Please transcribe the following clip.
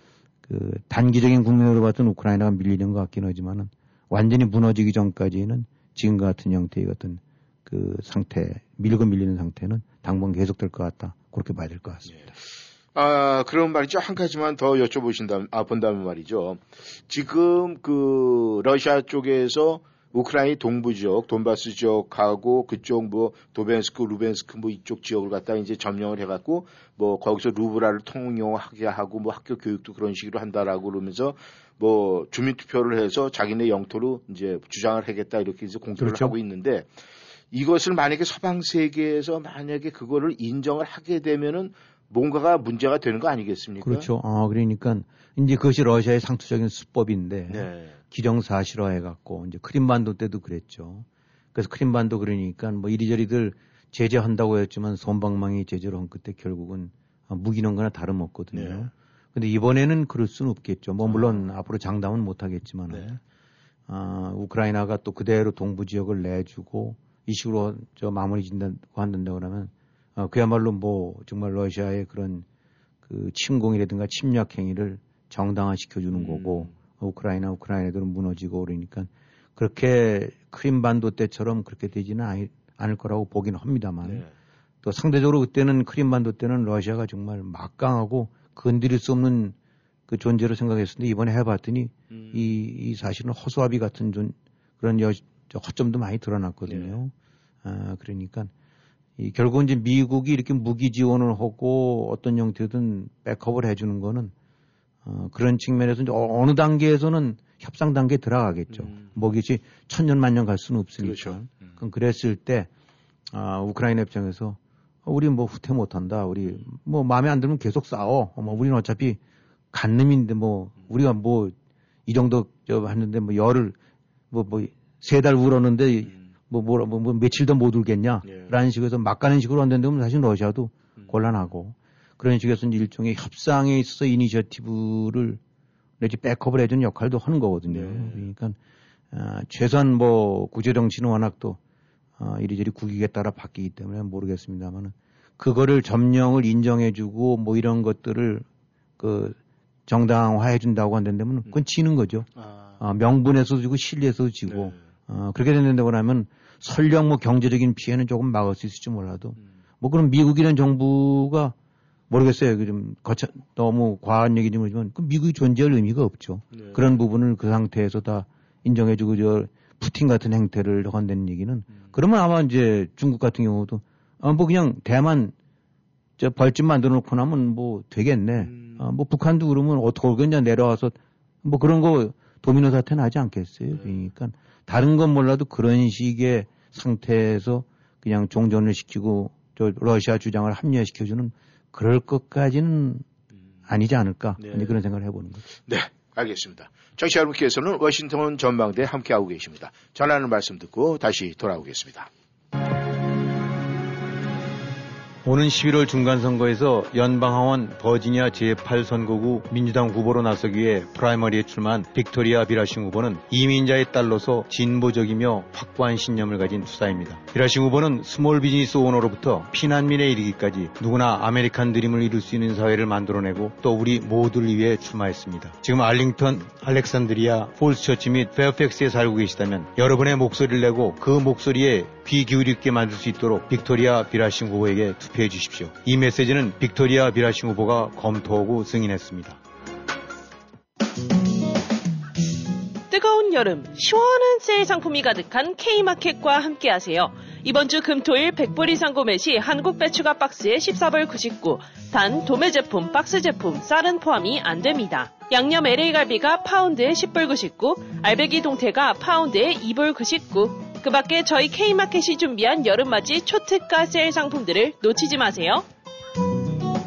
그 단기적인 국면으로 봤던 우크라이나가 밀리는 것 같긴 하지만은 완전히 무너지기 전까지는 지금과 같은 형태의 어떤 그 상태, 밀고 밀리는 상태는 당분 계속될 것 같다. 그렇게 봐야 될 것 같습니다. 네. 아, 그런 말이죠. 한 가지만 더 여쭤보신다면, 아, 본다면 말이죠. 지금 그 러시아 쪽에서 우크라이나 동부 지역, 돈바스 지역하고 그쪽 뭐 도벤스크, 루벤스크 뭐 이쪽 지역을 갖다 이제 점령을 해갖고 뭐 거기서 루브라를 통용하게 하고 뭐 학교 교육도 그런 식으로 한다라고 그러면서 뭐 주민 투표를 해서 자기네 영토로 이제 주장을 하겠다 이렇게 이제 공표를 그렇죠. 하고 있는데 이것을 만약에 서방 세계에서 만약에 그거를 인정을 하게 되면은 뭔가가 문제가 되는 거 아니겠습니까? 그렇죠. 어, 그러니까 이제 그것이 러시아의 상투적인 수법인데 네. 기정사실화 해 갖고 이제 크림반도 때도 그랬죠. 그래서 크림반도 그러니까 뭐 이리저리들 제재한다고 했지만 손방망이 제재로 한 끝에 결국은 아, 무기는 거나 다름없거든요. 네. 근데 이번에는 그럴 수는 없겠죠. 뭐 물론 앞으로 장담은 못 하겠지만 네. 아, 우크라이나가 또 그대로 동부 지역을 내주고 이 식으로 저 마무리 짓는다고 한다고 그러면 어, 그야말로 뭐 정말 러시아의 그런 그 침공이라든가 침략 행위를 정당화시켜 주는 음. 거고 우크라이나 우크라이나들은 무너지고 그러니까 그렇게 크림반도 때처럼 그렇게 되지는 아니, 않을 거라고 보긴 합니다만 네. 또 상대적으로 그때는 크림반도 때는 러시아가 정말 막강하고 건드릴 수 없는 그 존재로 생각했었는데 이번에 해봤더니 음. 이, 이 사실은 허수아비 같은 존, 그런 여, 저 허점도 많이 드러났거든요. 네. 아, 그러니까 이 결국은 이제 미국이 이렇게 무기 지원을 하고 어떤 형태든 백업을 해주는 거는 어, 그런 측면에서 이제 어- 어느 단계에서는 협상 단계에 들어가겠죠. 음. 뭐 이것이 천년 만년 갈 수는 없으니까. 그렇죠. 음. 그럼 그랬을 때 아, 우크라이나 입장에서 어, 우리 뭐 후퇴 못한다. 우리 뭐 마음에 안 들면 계속 싸워. 어, 뭐 우리는 어차피 간 놈인데 뭐 우리가 뭐 이 정도 저 했는데 뭐 열을 뭐 뭐 세 달 울었는데 음. 뭐, 뭐, 뭐, 뭐 며칠 더못 울겠냐? 예. 라는 식으로 막 가는 식으로 한다면 사실 러시아도 음. 곤란하고 그런 식에서 일종의 협상에 있어서 이니셔티브를 내지 백업을 해주는 역할도 하는 거거든요. 네. 그러니까 아, 최소한 뭐 구조 정치는 워낙 또 아, 이리저리 국익에 따라 바뀌기 때문에 모르겠습니다만은 그거를 점령을 인정해주고 뭐 이런 것들을 그 정당화해 준다고 한다면 그건 지는 거죠. 아. 아, 명분에서도 지고 실리에서도 지고 네. 어, 그렇게 된다고 하면 설령 뭐 경제적인 피해는 조금 막을 수 있을지 몰라도 음. 뭐 그럼 미국이라는 정부가 모르겠어요. 그좀 거쳐 너무 과한 얘기지 모르지만 그 미국이 존재할 의미가 없죠. 네. 그런 부분을 그 상태에서 다 인정해주고 저 푸틴 같은 행태를 한다는 얘기는 음. 그러면 아마 이제 중국 같은 경우도 아, 뭐 그냥 대만 저 벌집 만들어 놓고 나면 뭐 되겠네. 음. 아, 뭐 북한도 그러면 어떻게 그냥 내려와서 뭐 그런 거 도미노 사태 나지 않겠어요. 네. 그러니까 다른 건 몰라도 그런 식의 상태에서 그냥 종전을 시키고 저 러시아 주장을 합리화시켜주는 그럴 것까지는 아니지 않을까 네. 그런 생각을 해보는 거죠. 네, 알겠습니다. 청취자 여러분께서는 워싱턴 전망대 함께하고 계십니다. 전하는 말씀 듣고 다시 돌아오겠습니다. 오는 11월 중간선거에서 연방하원 버지니아 제8선거구 민주당 후보로 나서기 위해 프라이머리에 출마한 빅토리아 비라싱 후보는 이민자의 딸로서 진보적이며 확고한 신념을 가진 투사입니다. 비라싱 후보는 스몰 비즈니스 오너로부터 피난민에 이르기까지 누구나 아메리칸 드림을 이룰 수 있는 사회를 만들어내고 또 우리 모두를 위해 출마했습니다. 지금 알링턴, 알렉산드리아, 폴스처치 및 페어팩스에 살고 계시다면 여러분의 목소리를 내고 그 목소리에 귀 기울이게 만들 수 있도록 빅토리아 비라싱 후보에게 투 표해 주십시오. 이 메시지는 빅토리아 비라싱 후보가 검토하고 승인했습니다. 뜨거운 여름, 시원한 세일 상품이 가득한 K마켓과 함께하세요. 이번 주 금토일 100불 이상 구매 시 한국 배추가 박스에 14불 99, 단 도매 제품, 박스 제품, 쌀은 포함이 안 됩니다. 양념 LA갈비가 파운드에 10불 99, 알배기 동태가 파운드에 2불 99. 그 밖에 저희 K마켓이 준비한 여름맞이 초특가 세일 상품들을 놓치지 마세요.